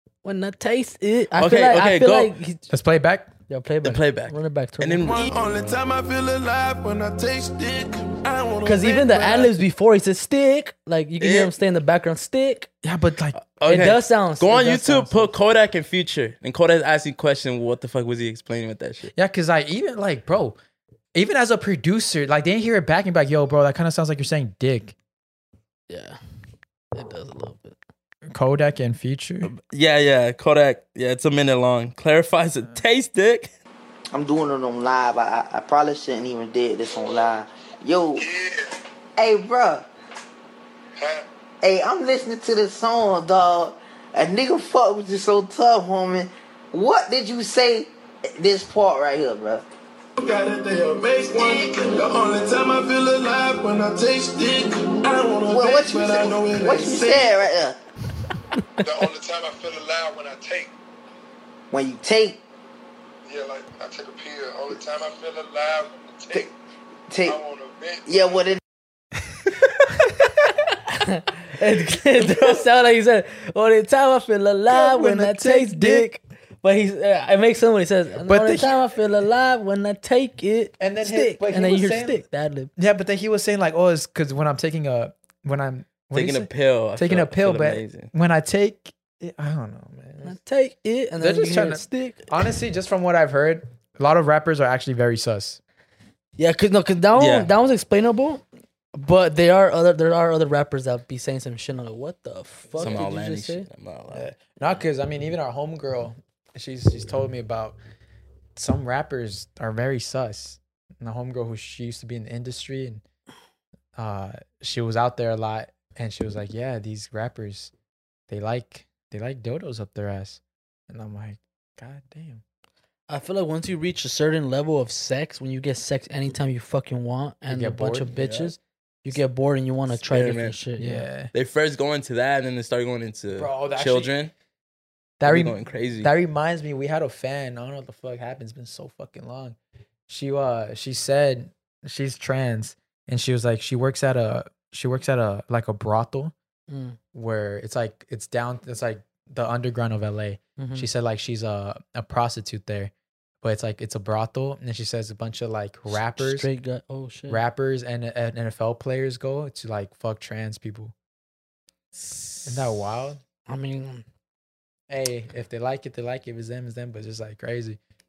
When I taste it, I Okay, feel like okay, I feel go. like he, Let's play it back. yeah, play back. playback. Run it back. And then The only time I feel alive when I taste it. I wanna because even the ad libs before he says stick, like you can hear him stay in the background. Stick. Yeah, but like, okay. It does sound. Go it on does YouTube, sound- put Kodak and Future, and Kodak asking question. What the fuck was he explaining with that shit? yeah, because I even like, bro, even as a producer, like they didn't hear it back and be like, "Yo, bro, that kind of sounds like you're saying dick." Yeah, it does a little bit. Kodak and Future. Yeah, yeah, Kodak. Yeah, it's a minute long. Clarifies Uh, the taste, dick. I'm doing it on live. I, I, I probably shouldn't even did this on live. Yo, hey, bruh. Hey, I'm listening to this song, dog. A nigga fuck with you so tough, homie. What did you say? This part right here, bruh. got it, they a make one. The only time I feel alive when I taste it. I wanna Well, what bake, you but I know it said? What ain't you safe. said right there? The only time I feel alive when I take. When you take, Yeah, like I took a pill. Only time I feel alive when I take. take, I want a bit. yeah, what it? It, it does sound like he said, "Only time I feel alive when, I taste dick." But he's uh, it makes sense when he says, "The But only the- time I feel alive when I take it." And then his- stick, but he and then was you hear saying- stick that lip. Yeah, but then he was saying like, "Oh, it's because when I'm taking a when I'm what did he Taking a say? pill. I taking feel- a I pill, feel but amazing. when I take, it, I don't know, When I man. take it, and They're then you just hear trying to- stick. Honestly, just from what I've heard, a lot of rappers are actually very sus. Yeah, cause no, cause that one Yeah. that one's explainable. But there are other there are other rappers that be saying some shit. and I'm like, what the fuck Some did you outlandish just say? shit. I'm not allowed. Not because I mean, even our homegirl, she's she's told me about some rappers are very sus. And the homegirl who she used to be in the industry and uh she was out there a lot and she was like, Yeah, these rappers, they like they like dodos up their ass. And I'm like, God damn. I feel like once you reach a certain level of sex, when you get sex anytime you fucking want and get a bunch bored, of yeah. bitches, you get bored and you want to try Experiment. different shit. Yeah. They first go into that, and then they start going into Bro, that children. That They're rem- going crazy. That reminds me, we had a fan. I don't know what the fuck happened. It's been so fucking long. She uh she said she's trans and she was like she works at a she works at a like a brothel Mm. where it's like it's down it's like the underground of LA. Mhm. She said like she's a a prostitute there. But it's like it's a brothel and then she says a bunch of like rappers Straight guy. Oh shit. rappers and, and NFL players go to like fuck trans people. Isn't that wild? I mean, hey, if they like it, they like it. If it's them, it's them. But it's just like crazy,